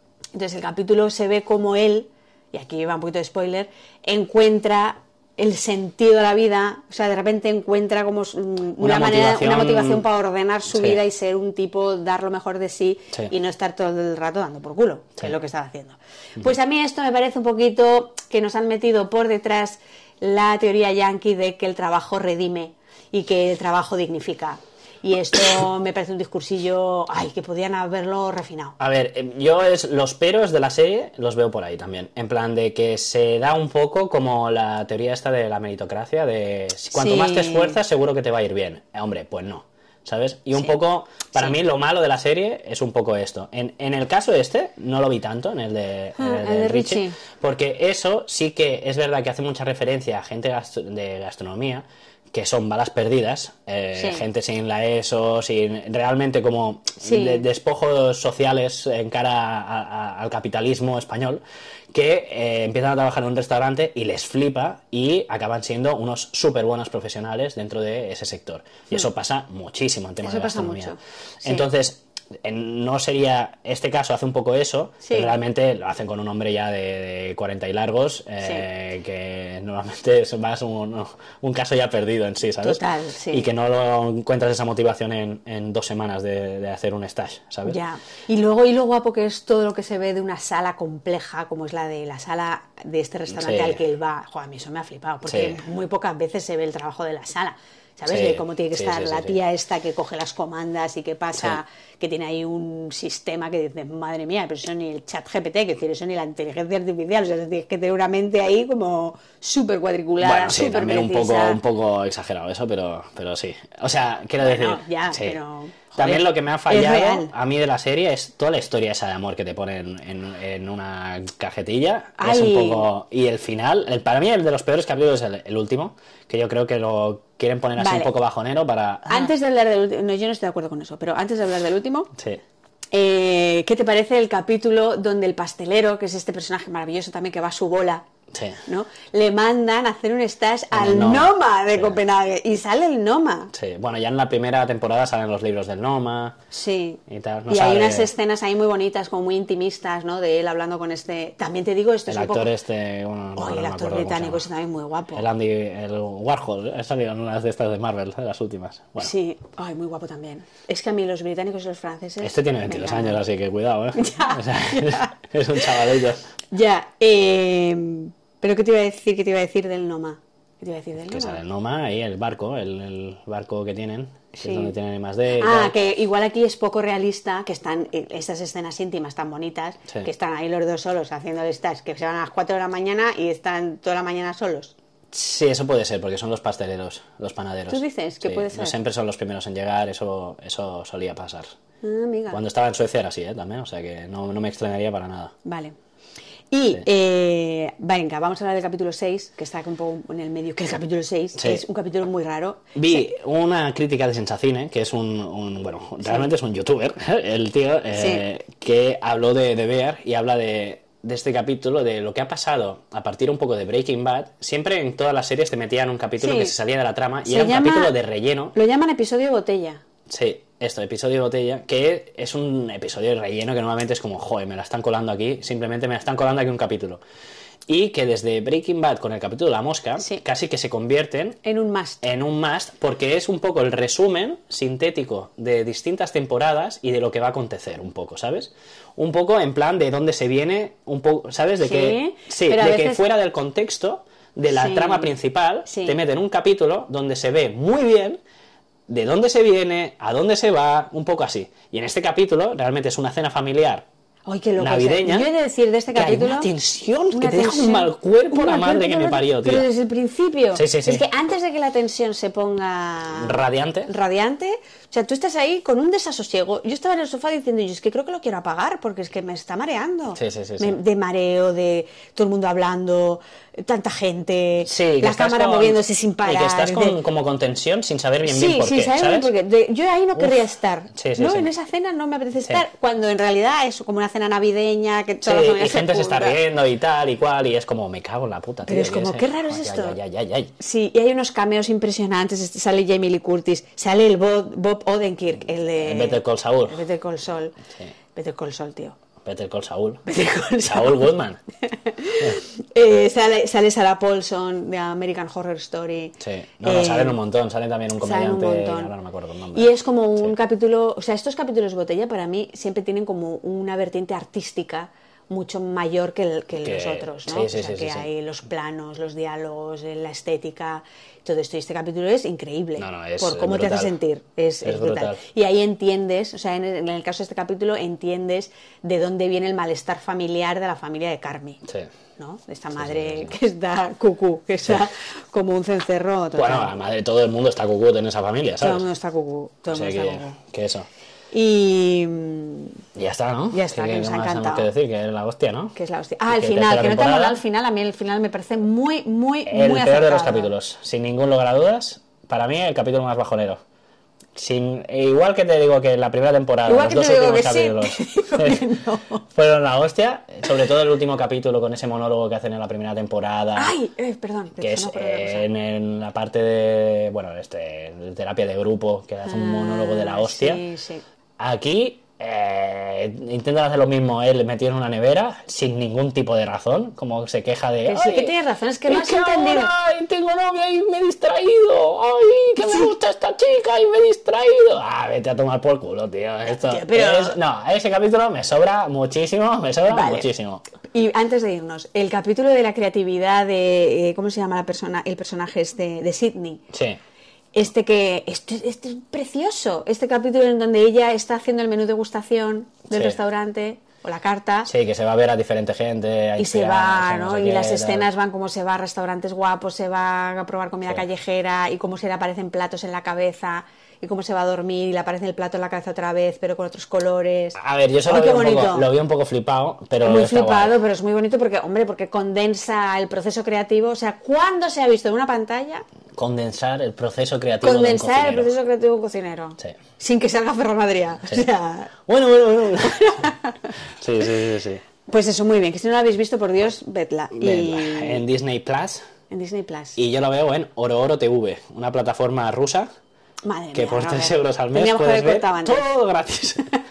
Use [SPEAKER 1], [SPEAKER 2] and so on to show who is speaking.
[SPEAKER 1] Entonces el capítulo se ve como él, y aquí va un poquito de spoiler, encuentra el sentido de la vida, o sea, de repente encuentra como s- mm, una,
[SPEAKER 2] Una
[SPEAKER 1] manera, una
[SPEAKER 2] motivación-
[SPEAKER 1] motivación para ordenar su
[SPEAKER 2] Sí.
[SPEAKER 1] vida y ser un tipo, dar lo mejor de sí,
[SPEAKER 2] Sí.
[SPEAKER 1] y no estar todo el rato dando por culo, que
[SPEAKER 2] Sí.
[SPEAKER 1] es lo que estaba haciendo. Pues a mí esto me parece un poquito que nos han metido por detrás la teoría yankee de que el trabajo redime y que el trabajo dignifica. Y esto me parece un discursillo, ay, que podían haberlo refinado.
[SPEAKER 2] A ver, eh, yo es los peros de la serie los veo por ahí también. En plan de que se da un poco como la teoría esta de la meritocracia, de si- cuanto
[SPEAKER 1] Sí.
[SPEAKER 2] más te esfuerzas seguro que te va a ir bien. Eh, hombre, pues no. ¿Sabes? Y un
[SPEAKER 1] Sí.
[SPEAKER 2] poco, para
[SPEAKER 1] Sí.
[SPEAKER 2] mí lo malo de la serie es un poco esto. En, en el caso este, no lo vi tanto, en el de, en
[SPEAKER 1] Ah, el de Richie.
[SPEAKER 2] porque eso sí que es verdad que hace mucha referencia a gente gastro- de gastronomía, que son balas perdidas, eh,
[SPEAKER 1] Sí.
[SPEAKER 2] gente sin la ESO, sin realmente como
[SPEAKER 1] Sí.
[SPEAKER 2] de- despojos sociales en cara a- a- al capitalismo español, que eh, empiezan a trabajar en un restaurante y les flipa y acaban siendo unos súper buenos profesionales dentro de ese sector. Y eso pasa muchísimo en temas
[SPEAKER 1] Hmm. Eso
[SPEAKER 2] de
[SPEAKER 1] pasa
[SPEAKER 2] gastronomía.
[SPEAKER 1] mucho, sí.
[SPEAKER 2] Entonces, en- no sería este caso, hace un poco eso,
[SPEAKER 1] Sí.
[SPEAKER 2] pero realmente lo hacen con un hombre ya de, de 40 y largos, eh, que normalmente es más un, un caso ya perdido en sí, ¿sabes?
[SPEAKER 1] Total, sí.
[SPEAKER 2] Y que no lo encuentras esa motivación en, en dos semanas de, de hacer un stash, ¿sabes?
[SPEAKER 1] Ya. Y luego, y lo guapo que es todo lo que se ve de una sala compleja, como es la de la sala de este restaurante
[SPEAKER 2] Sí.
[SPEAKER 1] al que él va. Joder, a mí eso me ha flipado, porque
[SPEAKER 2] Sí.
[SPEAKER 1] muy pocas veces se ve el trabajo de la sala. ¿sabes?
[SPEAKER 2] Sí,
[SPEAKER 1] de cómo tiene que
[SPEAKER 2] sí,
[SPEAKER 1] estar
[SPEAKER 2] sí, sí,
[SPEAKER 1] la
[SPEAKER 2] sí.
[SPEAKER 1] tía esta que coge las comandas y que pasa, que tiene ahí un sistema que dices, madre mía, pero eso ni el chat GPT, que es decir, eso ni la inteligencia artificial, o sea, tienes que tener una mente ahí como súper cuadriculada,
[SPEAKER 2] Bueno, sí,
[SPEAKER 1] súper
[SPEAKER 2] también un poco,
[SPEAKER 1] precisa.
[SPEAKER 2] un poco exagerado eso, pero, pero sí. O sea, quiero
[SPEAKER 1] Bueno,
[SPEAKER 2] decir.
[SPEAKER 1] ya,
[SPEAKER 2] sí.
[SPEAKER 1] pero, joder,
[SPEAKER 2] también lo que me ha
[SPEAKER 1] es real.
[SPEAKER 2] fallado a mí de la serie es toda la historia esa de amor que te ponen en, en una cajetilla. Es un
[SPEAKER 1] Ay.
[SPEAKER 2] poco. Y el final, el- para mí el de los peores capítulos es el, el último, que yo creo que lo quieren poner así
[SPEAKER 1] Vale. Ah.
[SPEAKER 2] un poco bajonero para.
[SPEAKER 1] Antes de hablar del último, no, yo no estoy de acuerdo con eso, pero antes de hablar del último,
[SPEAKER 2] Sí.
[SPEAKER 1] eh, ¿qué te parece el capítulo donde el pastelero, que es este personaje maravilloso también que va a su bola,
[SPEAKER 2] Sí.
[SPEAKER 1] ¿no? Le mandan a hacer un stage al
[SPEAKER 2] Noma.
[SPEAKER 1] Noma, de
[SPEAKER 2] Sí.
[SPEAKER 1] Copenhague y sale el Noma.
[SPEAKER 2] Sí. Bueno, ya en la primera temporada salen los libros del Noma.
[SPEAKER 1] Sí.
[SPEAKER 2] Y tal, no
[SPEAKER 1] Y hay
[SPEAKER 2] sale
[SPEAKER 1] unas escenas ahí muy bonitas, como muy intimistas, ¿no? De él hablando con este. También te digo, esto
[SPEAKER 2] El
[SPEAKER 1] es un
[SPEAKER 2] actor
[SPEAKER 1] poco.
[SPEAKER 2] este. bueno,
[SPEAKER 1] Oh,
[SPEAKER 2] no
[SPEAKER 1] el actor
[SPEAKER 2] me acuerdo cómo se
[SPEAKER 1] británico
[SPEAKER 2] llama.
[SPEAKER 1] es también muy guapo.
[SPEAKER 2] El Andy, el Warhol, ha salido en unas de estas de Marvel, de las últimas. Bueno,
[SPEAKER 1] Sí, ay, muy guapo también. Es que a mí los británicos y los franceses.
[SPEAKER 2] este tiene
[SPEAKER 1] me
[SPEAKER 2] 22
[SPEAKER 1] encantan.
[SPEAKER 2] años, así que cuidado, ¿eh?
[SPEAKER 1] Ya,
[SPEAKER 2] O sea, Es un chavalillo.
[SPEAKER 1] Ya, eh, pero ¿qué te iba a decir? ¿Qué te iba a decir del Noma? ¿Qué te iba a decir del
[SPEAKER 2] Que
[SPEAKER 1] Noma?
[SPEAKER 2] sale el Noma y el barco, el, el barco que tienen, que
[SPEAKER 1] Sí.
[SPEAKER 2] es donde tienen más de...
[SPEAKER 1] Ah, que igual aquí es poco realista, que están eh, estas escenas íntimas tan bonitas,
[SPEAKER 2] Sí.
[SPEAKER 1] que están ahí los dos solos haciendo el stash, que se van a las 4 de la mañana y están toda la mañana solos.
[SPEAKER 2] Sí, eso puede ser, porque son los pasteleros, los panaderos.
[SPEAKER 1] ¿Tú dices que
[SPEAKER 2] Sí,
[SPEAKER 1] puede
[SPEAKER 2] no
[SPEAKER 1] ser?
[SPEAKER 2] Siempre son los primeros en llegar, eso, eso solía pasar.
[SPEAKER 1] Ah, amiga.
[SPEAKER 2] Cuando estaba en Suecia era así, ¿eh? También, o sea que no, no me extrañaría para nada.
[SPEAKER 1] Vale. Y, eh, venga, vamos a hablar del capítulo 6, que está un poco en el medio, que el capítulo 6
[SPEAKER 2] Sí.
[SPEAKER 1] es un capítulo muy raro.
[SPEAKER 2] Vi una crítica de Sensacine, que es un, un- bueno, realmente es un youtuber, el tío, eh, que habló de, de Bear y habla de, de este capítulo, de lo que ha pasado a partir un poco de Breaking Bad. Siempre en todas las series te metían un capítulo
[SPEAKER 1] Sí.
[SPEAKER 2] que se salía de la trama y
[SPEAKER 1] Se
[SPEAKER 2] era un
[SPEAKER 1] llama-
[SPEAKER 2] capítulo de relleno.
[SPEAKER 1] Lo llaman episodio botella.
[SPEAKER 2] Sí, esto, episodio de botella, que es un episodio de relleno que normalmente es como, joder, me la están colando aquí, simplemente me la están colando aquí un capítulo. Y que desde Breaking Bad con el capítulo La Mosca,
[SPEAKER 1] Sí.
[SPEAKER 2] casi que se convierten
[SPEAKER 1] En un must.
[SPEAKER 2] en un must porque es un poco el resumen sintético de distintas temporadas y de lo que va a acontecer un poco, ¿sabes? Un poco en plan de dónde se viene, un poco, ¿sabes? De
[SPEAKER 1] Sí,
[SPEAKER 2] que sí,
[SPEAKER 1] pero a
[SPEAKER 2] de que
[SPEAKER 1] veces-
[SPEAKER 2] fuera del contexto de la
[SPEAKER 1] Sí,
[SPEAKER 2] trama principal
[SPEAKER 1] sí.
[SPEAKER 2] te meten un capítulo donde se ve muy bien de dónde se viene, a dónde se va, un poco así. Y en este capítulo realalmente es una cena familiar
[SPEAKER 1] Ay, qué loco.
[SPEAKER 2] navideña.
[SPEAKER 1] o sea, yo he de decir de este
[SPEAKER 2] que hay
[SPEAKER 1] capítulo.
[SPEAKER 2] una tensión que
[SPEAKER 1] una
[SPEAKER 2] te deja un
[SPEAKER 1] tensión,
[SPEAKER 2] mal cuerpo
[SPEAKER 1] un
[SPEAKER 2] la
[SPEAKER 1] mal
[SPEAKER 2] madre que
[SPEAKER 1] cuerpo,
[SPEAKER 2] me parió, tío.
[SPEAKER 1] Pero desde el principio.
[SPEAKER 2] Sí, sí, sí.
[SPEAKER 1] Es que antes de que la tensión se ponga
[SPEAKER 2] Radiante.
[SPEAKER 1] radiante, o sea, tú estás ahí con un desasosiego. Yo estaba en el sofá diciendo, yo es que creo que lo quiero apagar porque es que me está mareando.
[SPEAKER 2] Sí, sí, sí,
[SPEAKER 1] Me-
[SPEAKER 2] sí.
[SPEAKER 1] De mareo, de todo el mundo hablando, tanta gente,
[SPEAKER 2] Sí, que
[SPEAKER 1] la
[SPEAKER 2] estás
[SPEAKER 1] cámara
[SPEAKER 2] con-
[SPEAKER 1] moviéndose sin parar.
[SPEAKER 2] Y que estás con,
[SPEAKER 1] de-
[SPEAKER 2] como con tensión sin saber bien
[SPEAKER 1] Sí,
[SPEAKER 2] bien por
[SPEAKER 1] sí,
[SPEAKER 2] qué,
[SPEAKER 1] ¿sabes?
[SPEAKER 2] ¿sabes?
[SPEAKER 1] Porque de- yo ahí no querría estar.
[SPEAKER 2] sí, sí,
[SPEAKER 1] no,
[SPEAKER 2] sí.
[SPEAKER 1] en esa cena no me apetece
[SPEAKER 2] Sí.
[SPEAKER 1] estar. Cuando en realidad es como una cena navideña, que
[SPEAKER 2] Sí,
[SPEAKER 1] toda la familia
[SPEAKER 2] y gente se está
[SPEAKER 1] junta.
[SPEAKER 2] riendo y tal y cual, y es como, me cago en la puta, tío.
[SPEAKER 1] Pero es
[SPEAKER 2] que
[SPEAKER 1] como,
[SPEAKER 2] ese-
[SPEAKER 1] qué raro es
[SPEAKER 2] Ay, ay,
[SPEAKER 1] esto.
[SPEAKER 2] Ay, ay, ay, ay.
[SPEAKER 1] Sí, y hay unos cameos impresionantes. Este- Sale Jamie Lee Curtis, sale el Bob, Bob Odenkirk, el de.
[SPEAKER 2] El Better Call Saul.
[SPEAKER 1] el Better Call Saul.
[SPEAKER 2] Sí.
[SPEAKER 1] Better Call Saul, tío.
[SPEAKER 2] Better Call Saul.
[SPEAKER 1] Better Call Saul.
[SPEAKER 2] Saul Goodman.
[SPEAKER 1] Eh, sale, sale Sarah Paulson de American Horror Story.
[SPEAKER 2] Sí. No, no,
[SPEAKER 1] Eh,
[SPEAKER 2] salen un montón. Salen también un
[SPEAKER 1] Salen
[SPEAKER 2] comediante.
[SPEAKER 1] un montón.
[SPEAKER 2] Ahora no me acuerdo el nombre.
[SPEAKER 1] Y es como un
[SPEAKER 2] Sí.
[SPEAKER 1] capítulo, o sea, estos capítulos botella para mí siempre tienen como una vertiente artística mucho mayor que, el- que
[SPEAKER 2] Que-
[SPEAKER 1] los otros, ¿no?
[SPEAKER 2] sí, sí,
[SPEAKER 1] o sea,
[SPEAKER 2] sí, sí,
[SPEAKER 1] que
[SPEAKER 2] sí.
[SPEAKER 1] hay los planos, los diálogos, eh, la estética, todo esto. Y este capítulo es increíble
[SPEAKER 2] No, no, es
[SPEAKER 1] por cómo te hace
[SPEAKER 2] brutal.
[SPEAKER 1] sentir. Es,
[SPEAKER 2] Es
[SPEAKER 1] es brutal.
[SPEAKER 2] brutal.
[SPEAKER 1] Y ahí entiendes, o sea, en el, en el caso de este capítulo entiendes de dónde viene el malestar familiar de la familia de Carmi.
[SPEAKER 2] Sí.
[SPEAKER 1] ¿no? De esta
[SPEAKER 2] Sí,
[SPEAKER 1] madre
[SPEAKER 2] sí, sí, sí.
[SPEAKER 1] que está cucú, que está como un cencerro total.
[SPEAKER 2] Bueno, la madre, todo el mundo está cucut en esa familia,
[SPEAKER 1] todo el
[SPEAKER 2] ¿sabes?
[SPEAKER 1] mundo está cucú, todo
[SPEAKER 2] o
[SPEAKER 1] el
[SPEAKER 2] sea
[SPEAKER 1] mundo está
[SPEAKER 2] que,
[SPEAKER 1] cucú.
[SPEAKER 2] que eso.
[SPEAKER 1] Y mm,
[SPEAKER 2] Ya está, ¿no?
[SPEAKER 1] Ya está,
[SPEAKER 2] ¿Qué-
[SPEAKER 1] que
[SPEAKER 2] qué
[SPEAKER 1] nos ha
[SPEAKER 2] más tenemos
[SPEAKER 1] encantado.
[SPEAKER 2] que decir, que es la hostia, ¿no?
[SPEAKER 1] que es la hostia. Ah, el
[SPEAKER 2] Que
[SPEAKER 1] final,
[SPEAKER 2] tercera
[SPEAKER 1] que no te han hablado
[SPEAKER 2] temporada.
[SPEAKER 1] al final, a mí el final me parece muy, muy,
[SPEAKER 2] El
[SPEAKER 1] muy
[SPEAKER 2] peor de los
[SPEAKER 1] acertado.
[SPEAKER 2] capítulos, sin ningún lugar a dudas. Para mí, el capítulo más bajonero. Sin, e igual que te digo que la primera temporada,
[SPEAKER 1] Igual
[SPEAKER 2] los
[SPEAKER 1] que
[SPEAKER 2] dos
[SPEAKER 1] te digo que
[SPEAKER 2] últimos
[SPEAKER 1] sí,
[SPEAKER 2] capítulos
[SPEAKER 1] te digo que no.
[SPEAKER 2] fueron la hostia. Sobre todo el último capítulo con ese monólogo que hacen en la primera temporada.
[SPEAKER 1] Ay, eh, perdón,
[SPEAKER 2] que
[SPEAKER 1] se
[SPEAKER 2] es
[SPEAKER 1] me ha ocurrido una cosa.
[SPEAKER 2] en, en la parte de. Bueno, este, de terapia de grupo, que hace un monólogo de la
[SPEAKER 1] Ah,
[SPEAKER 2] hostia.
[SPEAKER 1] Sí, sí.
[SPEAKER 2] Aquí eh, intentan hacer lo mismo, él metido en una nevera sin ningún tipo de razón, como se queja de...
[SPEAKER 1] Pero sí
[SPEAKER 2] "Ay,
[SPEAKER 1] que tienes razón, es que no has entendido".
[SPEAKER 2] ahora tengo novia y me he distraído. Ay, que me gusta esta chica y me he distraído. Ah, vete a tomar por culo, tío. Esto
[SPEAKER 1] Tío, pero-
[SPEAKER 2] es- no, ese capítulo me sobra muchísimo, me sobra
[SPEAKER 1] Vale.
[SPEAKER 2] muchísimo.
[SPEAKER 1] Y antes de irnos, el capítulo de la creatividad de eh, ¿cómo se llama la persona? El personaje este de Sidney.
[SPEAKER 2] Sí.
[SPEAKER 1] Este que este, este es precioso, este capítulo en donde ella está haciendo el menú degustación del
[SPEAKER 2] Sí.
[SPEAKER 1] restaurante o la carta.
[SPEAKER 2] Sí, que se va a ver a diferente gente. a
[SPEAKER 1] Y se
[SPEAKER 2] inspirarse,
[SPEAKER 1] va, ¿no?
[SPEAKER 2] sé
[SPEAKER 1] y
[SPEAKER 2] qué,
[SPEAKER 1] las
[SPEAKER 2] tal.
[SPEAKER 1] escenas van como se va a restaurantes guapos, se va a probar comida
[SPEAKER 2] Sí.
[SPEAKER 1] callejera y cómo se le aparecen platos en la cabeza y cómo se va a dormir y le aparece el plato en la cabeza otra vez, pero con otros colores.
[SPEAKER 2] A ver, yo solo
[SPEAKER 1] ¡Ay, qué
[SPEAKER 2] lo, vi un poco,
[SPEAKER 1] bonito!
[SPEAKER 2] lo vi un poco flipado, pero.
[SPEAKER 1] muy
[SPEAKER 2] Ah, está guay.
[SPEAKER 1] flipado, pero es muy bonito porque, hombre, porque condensa el proceso creativo. O sea, ¿cuándo se ha visto en una pantalla
[SPEAKER 2] Condensar el proceso creativo. de un
[SPEAKER 1] condensar el
[SPEAKER 2] cocinero.
[SPEAKER 1] proceso creativo de un cocinero?
[SPEAKER 2] Sí.
[SPEAKER 1] Sin que salga Ferran Adrià.
[SPEAKER 2] Sí.
[SPEAKER 1] O sea,
[SPEAKER 2] Bueno, bueno, bueno. sí, sí, sí. sí.
[SPEAKER 1] pues eso, muy bien. Que si no la habéis visto, por Dios, vedla. Y
[SPEAKER 2] Bien, En Disney Plus.
[SPEAKER 1] en Disney Plus.
[SPEAKER 2] eh. Y yo lo veo en Oro Oro TV, una plataforma rusa
[SPEAKER 1] Madre
[SPEAKER 2] que
[SPEAKER 1] mía,
[SPEAKER 2] por 3
[SPEAKER 1] Robert.
[SPEAKER 2] euros al mes
[SPEAKER 1] Teníamos que
[SPEAKER 2] puedes
[SPEAKER 1] haber
[SPEAKER 2] ver
[SPEAKER 1] cortado antes.
[SPEAKER 2] todo gratis.